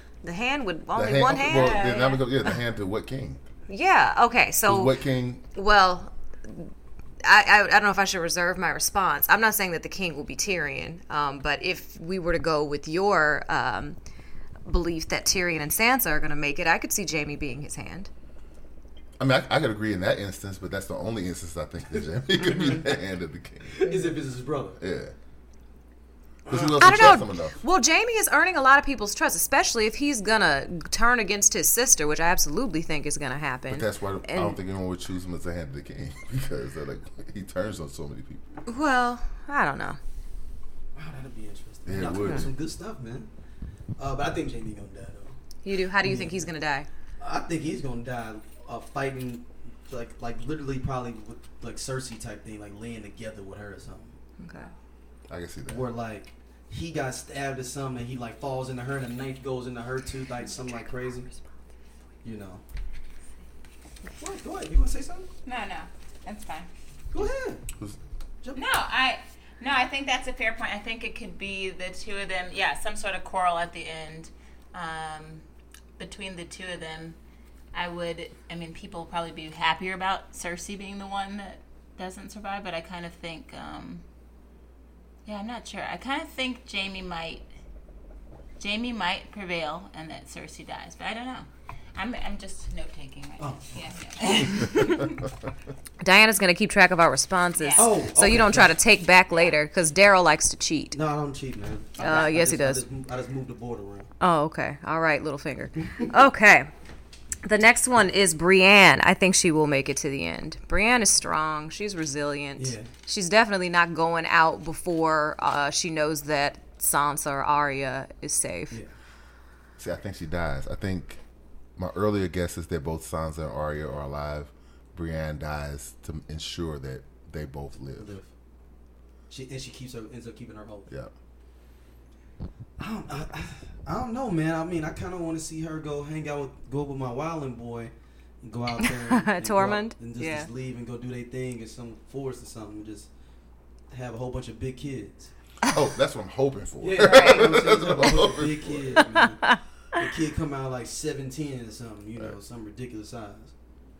the hand with the only hand- one hand. Oh. Well, then I'm gonna go, yeah, the hand to what king? yeah. Okay. So What king? Well, I, I, I don't know if I should reserve my response. I'm not saying that the king will be Tyrion, um, but if we were to go with your um, belief that Tyrion and Sansa are going to make it, I could see Jamie being his hand. I mean, I, I could agree in that instance, but that's the only instance I think that Jamie could be the hand of the king. is if it's his brother. Yeah. Because who else I can trust don't him know. enough? Well, Jamie is earning a lot of people's trust, especially if he's going to turn against his sister, which I absolutely think is going to happen. That's why I And- don't think anyone would choose him as the hand of the king because they're like he turns on so many people. well, I don't know. Wow, that'd be interesting. Yeah, it Y'all coming would. up with some good stuff, man. Uh, but I think Jamie gonna die though. You do. How do you think he's going to die? I think he's gonna die uh, fighting, like like literally probably with, like Cersei type thing, like laying together with her or something. Okay. I can see that. Where like he got stabbed or something, and he like falls into her, and a knife goes into her too, like something like crazy. You know. What? Go ahead. You wanna say something? No, no, that's fine. Go ahead. Who's- No, I no, I think that's a fair point. I think it could be the two of them. Yeah, some sort of quarrel at the end um, between the two of them. I would. I mean, people will probably be happier about Cersei being the one that doesn't survive, but I kind of think. Um, yeah, I'm not sure. I kind of think Jamie might. Jamie might prevail and that Cersei dies, but I don't know. I'm, I'm just note taking right now. Oh. Yeah, yeah. Diana's going to keep track of our responses. Yeah. Oh, so you okay. don't try to take back later because Daryl likes to cheat. No, I don't cheat, man. I- Uh, I- I yes, he just- I does. just mo- I just moved the border around. Oh, okay. All right, little finger. Okay. The next one is Brienne. I think she will make it to the end. Brienne is strong. She's resilient. Yeah. She's definitely not going out before uh, she knows that Sansa or Arya is safe. Yeah. See, I think she dies. I think my earlier guess is that both Sansa and Arya are alive. Brienne dies to ensure that they both live. Live. She and she keeps her ends up keeping her hope. Yeah. I don't, I, I- I don't know, man. I mean, I kind of want to see her go hang out with go with my wilding boy, and go out there, and, and go out Tormund? and just, Yeah. just leave and go do their thing in some forest or something, and just have a whole bunch of big kids. Oh, that's what I'm hoping for. Yeah, right. you know what I'm saying? Just have a whole bunch of big kids. Man. The kid come out like seventeen or something, you know, some ridiculous size.